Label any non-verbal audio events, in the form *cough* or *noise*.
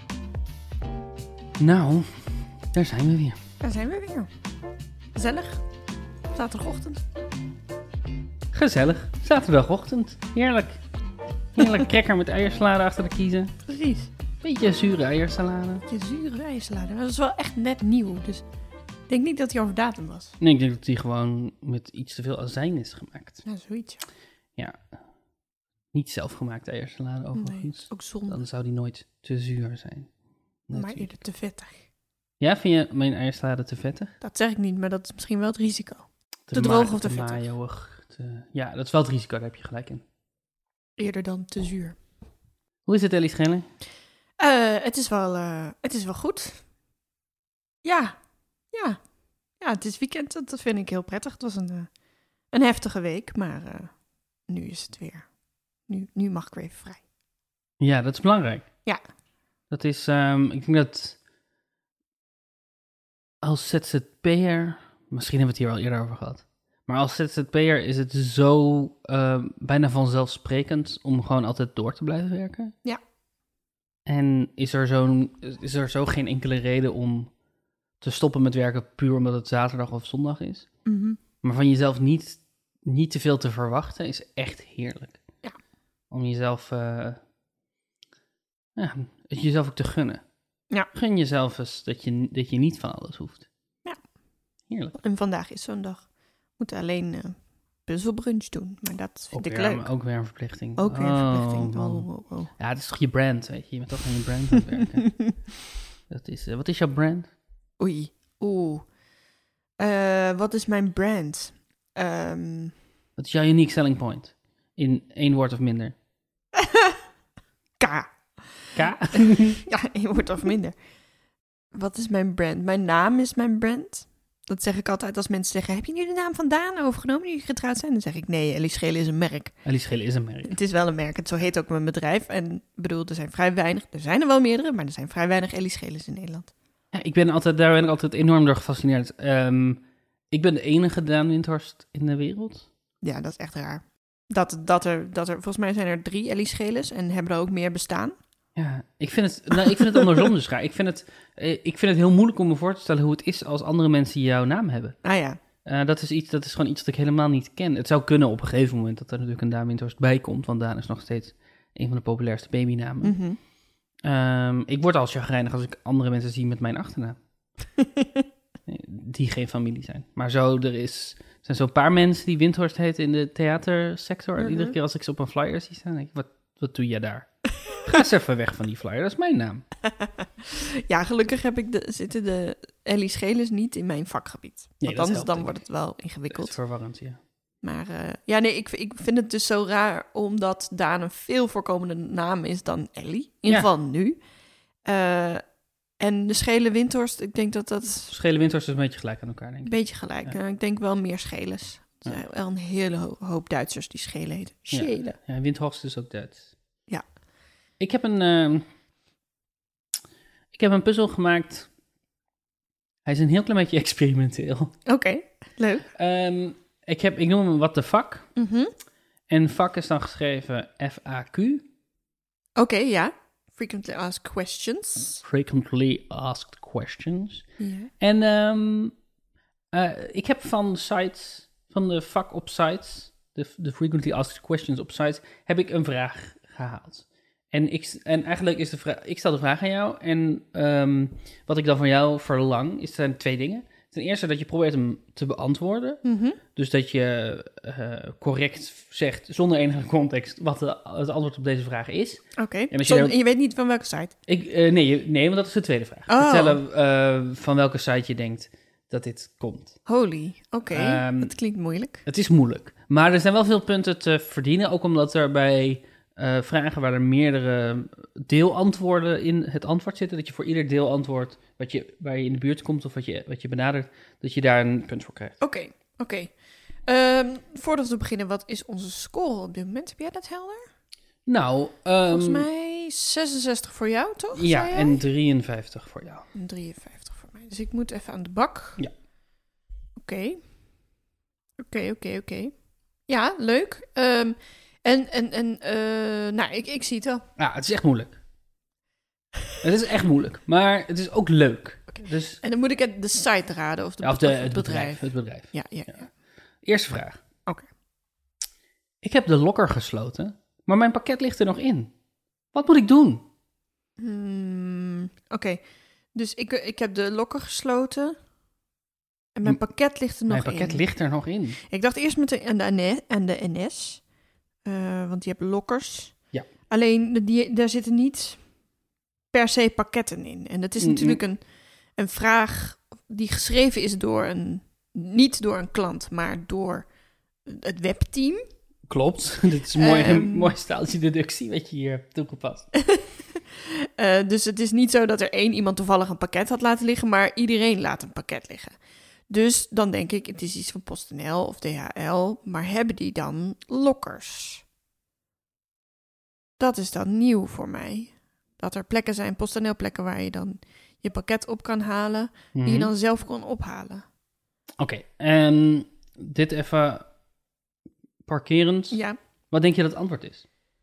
Nou, daar zijn we weer. Daar zijn we weer. Gezellig. Zaterdagochtend. Gezellig, zaterdagochtend. Heerlijk. Heerlijk cracker met eiersalade achter de kiezen. Precies. Beetje zure eiersalade. Je zure ijssalade. Dat was wel echt net nieuw, dus ik denk niet dat die over datum was. Nee, ik denk dat die gewoon met iets te veel azijn is gemaakt. Nou, zoiets. ja. Ja, niet zelfgemaakte eiersalade Nee, het overigens. is ook zonde, Oh, dan zou die nooit te zuur zijn. maar Natuurlijk. eerder te vettig. Ja, vind je mijn eiersalade te vettig? Dat zeg ik niet, maar dat is misschien wel het risico. Te ma- droog of te vettig? majoig, te- Ja, dat is wel het risico, daar heb je gelijk in. Eerder dan te zuur. Hoe is het, Ellie Schellen? Eh, het, is wel, eh, het is wel goed. Ja. Ja. Ja, het is weekend. Dat dat vind ik heel prettig. Het was een, eh, een heftige week, maar eh, nu is het weer. Nu, nu mag ik weer even vrij. Ja, dat is belangrijk. Ja. Dat is, ehm, ik denk dat als ZZP'er, misschien hebben we het hier al eerder over gehad, maar als ZZP'er is het zo ehm, bijna vanzelfsprekend om gewoon altijd door te blijven werken. Ja. En is er, zo'n, is er zo geen enkele reden om te stoppen met werken puur omdat het zaterdag of zondag is. Maar van jezelf niet, niet te veel te verwachten is echt heerlijk. Ja. Om jezelf, eh, ja, het jezelf ook te gunnen. Ja. Gun jezelf eens dat je, dat je niet van alles hoeft. Ja. Heerlijk. En vandaag is zo'n dag. We moeten alleen eh puzzelbrunch doen, maar dat vind Ook ik weer- leuk. Ook weer een verplichting. Ook weer een Oh, verplichting. man. Oh, oh, oh. Ja, het is toch je brand, weet je. Je bent toch aan je brand aan het *laughs* werken. dat is, eh, wat is jouw brand? Oei. Oeh. Eh, wat is mijn brand? Ehm, *laughs* Wat is jouw unique selling point? In één woord of minder. K. *laughs* K? Ja, één woord of minder. Wat is mijn brand? Mijn naam is mijn brand. Dat zeg ik altijd als mensen zeggen: Heb je nu de naam van Daan overgenomen nu jullie getrouwd zijn? Dan zeg ik: Nee, Ellie Schelen is een merk. Ellie Schelen is een merk. Het is wel een merk. Het zo heet ook mijn bedrijf. En ik bedoel, er zijn vrij weinig. Er zijn er wel meerdere, maar er zijn vrij weinig Ellie Schelens in Nederland. Ja, ik ben altijd, daar ben ik altijd enorm door gefascineerd. Ehm, ik ben de enige Daan Windhorst in de wereld. Ja, dat is echt raar. Dat, dat, er, dat er, volgens mij zijn er drie Ellie Schelens en hebben er ook meer bestaan. Ja, ik vind het, nou, ik vind het andersom *laughs* dus raar. Ik vind het, eh, ik vind het heel moeilijk om me voor te stellen hoe het is als andere mensen jouw naam hebben. Ah ja, Eh, dat, is iets, dat is gewoon iets dat ik helemaal niet ken. Het zou kunnen op een gegeven moment dat er natuurlijk een Daan Windhorst bij komt. Want Daan is nog steeds een van de populairste babynamen. mhm. *laughs* Ehm, ik word al chagrijnig als ik andere mensen zie met mijn *laughs* achternaam. die geen familie zijn. Maar zo, er is, er zijn zo'n paar mensen die Windhorst heten in de theatersector. En Mhm. iedere keer als ik ze op een flyer zie staan, denk ik, wat, wat doe jij daar? Ga eens even weg van die flyer, dat is mijn naam. ja, gelukkig heb ik de, zitten de Ellie Schelens niet in mijn vakgebied. Nee, Want dat anders helpt, dan denk wordt ik. het wel Dat ingewikkeld. is verwarrend, ja. Maar eh, ja, nee, ik, ik vind het dus zo raar omdat Daan een veel voorkomende naam is dan Ellie. In Ja. ieder geval nu. Eh, en de schele Windhorst, ik denk dat dat is Schelen Windhorst is een beetje gelijk aan elkaar, denk een ik. beetje gelijk. Ja. Nou, ik denk wel meer scheles. Er zijn wel een hele ho- hoop Duitsers die schelen heten. Ja. Schelen. Ja, Windhorst is ook Duits. Ja. Ik heb een, ehm, ik heb een puzzel gemaakt. Hij is een heel klein beetje *laughs* experimenteel. Oké, leuk. Ehm, ik, heb, ik noem hem What the Fuck. Mhm. En fuck is dan geschreven FAQ. Oké, ja. Frequently asked questions. Frequently Asked Questions. Ja. En ehm, eh, ik heb van sites, van de vak op sites, de, de Frequently Asked Questions op sites, heb ik een vraag gehaald. En, ik, en eigenlijk is de vraag, ik stel de vraag aan jou en ehm, wat ik dan van jou verlang, is, zijn twee dingen. Ten eerste dat je probeert hem te beantwoorden. Mhm. Dus dat je eh, correct zegt, zonder enige context, wat de, het antwoord op deze vraag is. Oké. maar als je Zonder- dan- en je weet niet van welke site. Ik, eh, nee, je- nee, want dat is de tweede vraag. Oh. Vertellen eh, van welke site je denkt dat dit komt. Holy. Oké, Ehm, dat klinkt moeilijk. Het is moeilijk. Maar er zijn wel veel punten te verdienen. Ook omdat er bij eh, vragen waar er meerdere deelantwoorden in het antwoord zitten... dat je voor ieder deelantwoord wat je, waar je in de buurt komt of wat je, wat je benadert... dat je daar een punt voor krijgt. Oké, oké. Ehm, voordat we beginnen, wat is onze score op dit moment? Heb jij dat helder? Nou, ehm, Volgens mij 66 voor jou, toch? ja, zei jij? en 53 voor jou. En 53 voor mij. Dus ik moet even aan de bak. Ja. Oké. Oké, oké, oké. Ja, leuk. Ehm, en, en, en eh, nou, ik, ik zie het wel. Ja, het is echt moeilijk. het is echt moeilijk, maar het is ook leuk. Dus, En dan moet ik het- de site raden of, de, ja, of de, of het bedrijf. Het bedrijf. Ja, ja, ja. Eerste vraag. Oké. Ik heb de lokker gesloten, maar mijn pakket ligt er nog in. Wat moet ik doen? Hmm, oké. Dus ik, ik heb de lokker gesloten. En mijn pakket ligt er nog mijn pakket in. ligt er nog in. Ik dacht eerst met de, aan, de NS, aan de NS. eh, want die hebben lokkers. Ja. Alleen, de- die, daar zitten niet per se pakketten in. En dat is Mm, natuurlijk een, een vraag die geschreven is door een... Niet door een klant, maar door het webteam. *laughs* Klopt. Dit is een mooie, Ehm. mooie staaltje deductie wat je hier hebt toegepast. Eh, dus het is niet zo dat er één iemand toevallig een pakket had laten liggen, maar iedereen laat een pakket liggen. Dus dan denk ik, het is iets van PostNL of DHL, maar hebben die dan lokkers? Dat is dan nieuw voor mij. Dat er plekken zijn, PostNL plekken waar je dan je pakket op kan halen, die je Mhm. dan zelf kon ophalen. Oké, ehm, dit even parkerend. Ja, Wat denk je dat het antwoord is?